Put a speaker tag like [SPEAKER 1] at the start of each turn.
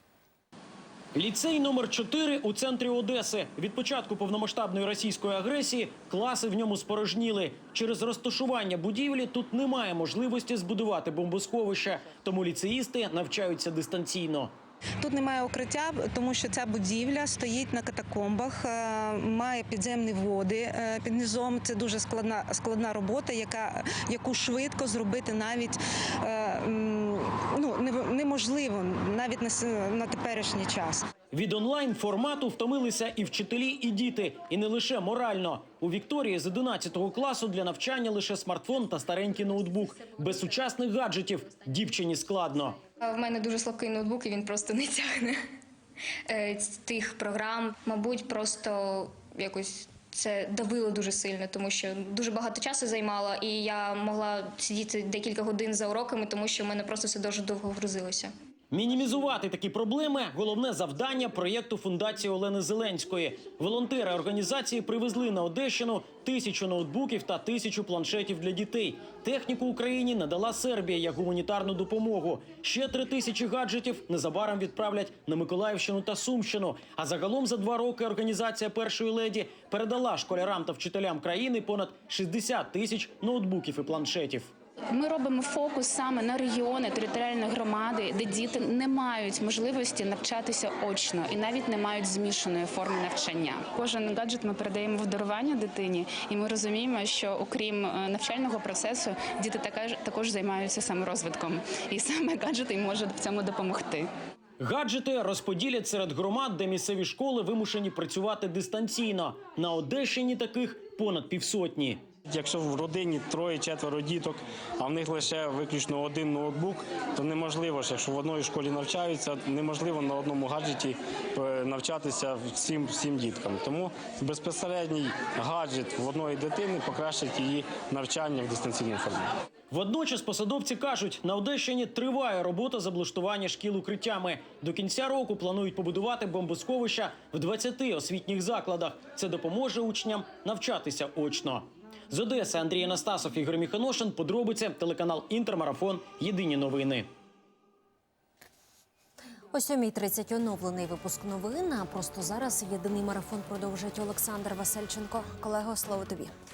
[SPEAKER 1] Ліцей номер 4 у центрі Одеси. Від початку повномасштабної російської агресії класи в ньому спорожніли. Через розташування будівлі тут немає можливості збудувати бомбосховище, тому ліцеїсти навчаються дистанційно.
[SPEAKER 2] Тут немає укриття, тому що ця будівля стоїть на катакомбах, е, має підземні води е, під низом. Це дуже складна складна робота, яка яку швидко зробити навіть е, неможливо навіть на, на теперішній час.
[SPEAKER 1] Від онлайн формату втомилися і вчителі, і діти, і не лише морально. У Вікторії з 11 класу для навчання лише смартфон та старенький ноутбук. Без сучасних гаджетів дівчині складно.
[SPEAKER 3] В мене дуже слабкий ноутбук, і він просто не тягне е, тих програм. Мабуть, просто якось це давило дуже сильно, тому що дуже багато часу займало, і я могла сидіти декілька годин за уроками, тому що в мене просто все дуже довго грузилося.
[SPEAKER 1] Мінімізувати такі проблеми головне завдання проєкту фундації Олени Зеленської. Волонтери організації привезли на Одещину тисячу ноутбуків та тисячу планшетів для дітей. Техніку Україні надала Сербія як гуманітарну допомогу. Ще три тисячі гаджетів незабаром відправлять на Миколаївщину та Сумщину. А загалом за два роки організація першої леді передала школярам та вчителям країни понад 60 тисяч ноутбуків і планшетів.
[SPEAKER 4] Ми робимо фокус саме на регіони, територіальні громади, де діти не мають можливості навчатися очно і навіть не мають змішаної форми навчання. Кожен гаджет ми передаємо в дарування дитині, і ми розуміємо, що окрім е, навчального процесу, діти також також займаються саморозвитком, і саме гаджет їм може в цьому допомогти.
[SPEAKER 1] Гаджети розподілять серед громад, де місцеві школи вимушені працювати дистанційно. На Одещині таких понад півсотні.
[SPEAKER 5] Якщо в родині троє-четверо діток, а в них лише виключно один ноутбук, то неможливо ж, якщо в одній школі навчаються, неможливо на одному гаджеті е, навчатися всім всім діткам. Тому безпосередній гаджет в одної дитини покращить її навчання в дистанційній формі.
[SPEAKER 1] Водночас посадовці кажуть, на Одещині триває робота з облаштування шкіл укриттями. До кінця року планують побудувати бомбосховища в 20 освітніх закладах. Це допоможе учням навчатися очно. З Одеси Андрій Анастасов, Ігор Міханошин. Подробиці телеканал Інтермарафон. Єдині новини.
[SPEAKER 6] О 7.30 оновлений випуск новин. А просто зараз єдиний марафон продовжить Олександр Васильченко. Колего, слово тобі.